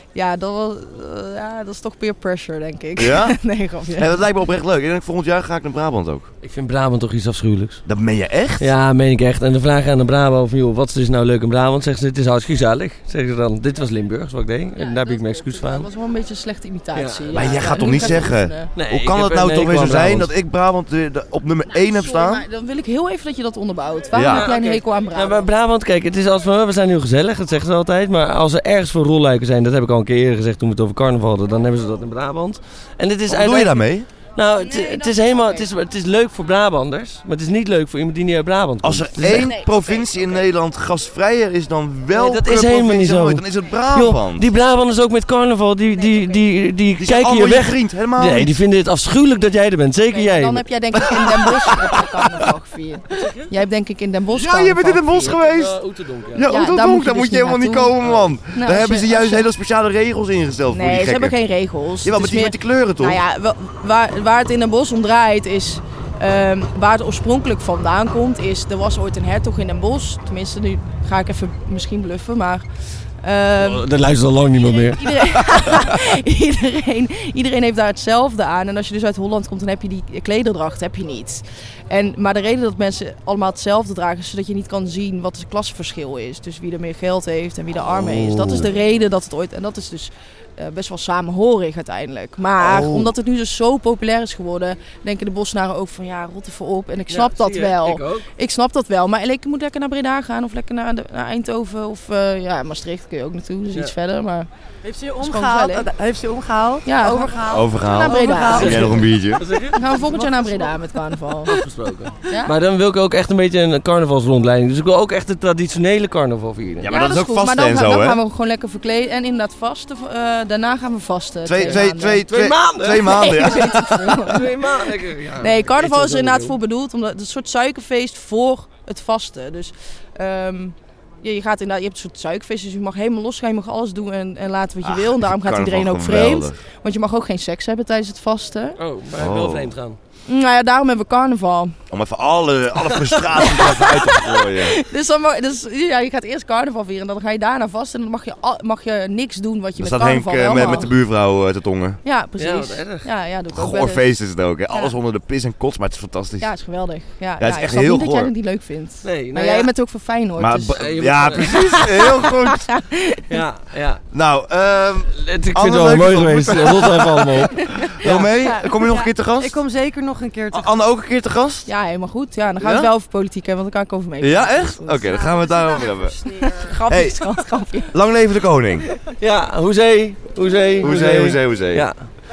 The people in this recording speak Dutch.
Ja, dat, was- eh, ja, dat is toch peer pressure, denk ik. Ja? nee, grapje. En dat lijkt me oprecht leuk. Ik denk, volgend jaar ga ik naar Brabant ook. Ik vind Brabant toch iets afschuwelijks. Dat meen je echt? Ja, meen ik echt. En de vraag aan de Brabo van, joh, wat is dus nou leuk in Brabant? Zeggen ze, het is hartstikke gezellig. Zeggen ze dan, dit was Limburg, wat ik deed. en daar heb ik mijn excuus Dat van. was wel een beetje een slechte imitatie. Ja. Maar jij gaat nu toch niet ga ik zeggen? oefenen. Hoe kan het nou toch weer zo zijn dat ik Brabant eh, de- op nummer 1 heb Sorry, staan? maar dan wil ik heel even dat je dat onderbouwt. Waarom Ja. heb jij een hekel aan Brabant? Ja, nou, maar Brabant, kijk, het is als van, we zijn heel gezellig, dat zeggen ze altijd. Maar als er ergens voor rolluiken zijn, dat heb ik al een keer eerder gezegd toen we het over carnaval hadden, dan hebben ze dat in Brabant. En het is Wat doe je daarmee? Nou, het, Nee, het dat is is helemaal, het oké. is, het is leuk voor Brabanders, maar het is niet leuk voor iemand die niet uit Brabant komt. Als er Het is één Nee, oké, provincie in oké. Nederland gastvrijer is dan wel Nee, dat is helemaal niet zo. dan is het Joh, Brabant. die Brabanders ook met carnaval, die, die, die, die, Die zijn kijken je allemaal weg. vriend, helemaal Nee, niet. die vinden het afschuwelijk dat jij er bent. Zeker Nee, maar jij. Dan heb jij denk ik in Den Bosch heb je carnaval gevierd. Jij hebt denk ik in Den Bosch Ja, je bent in Den carnaval Bosch geweest. Ja, Ja, hoe dat daar ook, moet je daar moet dus je niet helemaal niet naartoe. komen, man. Nou, daar als hebben je- ze juist als je- hele speciale regels ingesteld voor Nee, die ze hebben gekken. geen regels. Jawel, maar die Het is met die kleuren toch? Nou ja, wa- waar, waar het in Den Bosch om draait is... ehm, waar het oorspronkelijk vandaan komt is... Er was ooit een hertog in Den Bosch. Tenminste, nu ga ik even misschien bluffen, maar... ehm, Dat luistert al lang niemand meer. Iedereen, iedereen, iedereen heeft daar hetzelfde aan. En als je dus uit Holland komt, dan heb je die klederdracht heb je niet. En, maar de reden dat mensen allemaal hetzelfde dragen, is zodat je niet kan zien wat het klasverschil is. Dus wie er meer geld heeft en wie er armer is. Dat is de reden dat het ooit. En dat is dus eh, best wel samenhorig uiteindelijk. Maar Oh. omdat het nu dus zo populair is geworden, denken de bosnaren ook van ja, rot ervoor op. En ik snap dat wel. Ik, snap dat wel. Maar ik moet lekker naar Breda gaan of lekker naar, de- naar Eindhoven of eh, ja, Maastricht kun je ook naartoe. Dus Ja. iets verder. Maar Heeft ze je is gewoon omgehaald? gezellig. Heeft ze je omgehaald? Ja, overgehaald. Naar Overgehaald. Breda. Heb jij nog een biertje? Dan gaan we volgend jaar naar Breda met carnaval. Ja? Maar dan wil ik ook echt een beetje een carnavalsrondleiding. Dus ik wil ook echt de traditionele carnaval vieren. Ja, Ja, maar dat is ook goed. vast maar dan en gaan- zo, Dan hè? gaan we gewoon lekker verkleden. En inderdaad vasten. eh, daarna gaan we vasten. Twee, twee, maanden. twee, Twee maanden? Twee maanden, ja. twee maanden. Ja. Nee, carnaval is er Eet dat inderdaad wel voor bedoeld. Omdat het is een soort suikerfeest voor het vasten. Dus ehm, ja, je, gaat inderdaad, je hebt een soort suikerfeest. Dus je mag helemaal losgaan. Je mag alles doen en, en laten wat je wil. En daarom gaat Carnaval, iedereen ook geweldig. vreemd. Want je mag ook geen seks hebben tijdens het vasten. Oh, maar ik Oh. wil vreemd gaan. Nou ja, daarom hebben we carnaval. Om even alle, alle frustraties er even uit te gooien. Dus, dan, mag- dus ja, je gaat eerst carnaval vieren, dan ga je daarna vast en dan mag je, al- mag je niks doen wat je Dan staat met Henk carnaval eh, wel met, mag. met de buurvrouw eh, te tongen. Ja, Ja, wat precies. Ja, erg. ja, doe ik ook wel Goor eens. feest is het ook. Hè? Alles Ja. onder de pis en kots, maar het is fantastisch. Ja, het is geweldig. Ja, ja, het is ik echt snap heel niet dat jij goor. het niet leuk vindt. Nee, nou maar ja. jij bent ook voor Feyenoord. maar, dus... ba- Eh, je moet- ja, precies. Heel goed. Ja, ja. Nou, ehm Het- Ik Alle vind het wel leuke mooi top. geweest. Rot even allemaal op. Romee, Ja. kom je nog Ja. een keer te gast? Ik kom zeker nog een keer te Anne ook een keer te gast? Ja, helemaal goed. Ja, dan gaan we Ja? het wel over politiek hebben, want dan kan ik over mee. Ja, echt? Oké, dan gaan we het daarover hebben. Grapje, Hey. schat, grapje. Lang leven de koning. Ja, hoezee. Hoezee. Hoezee, hoezee, hoezee. Ja.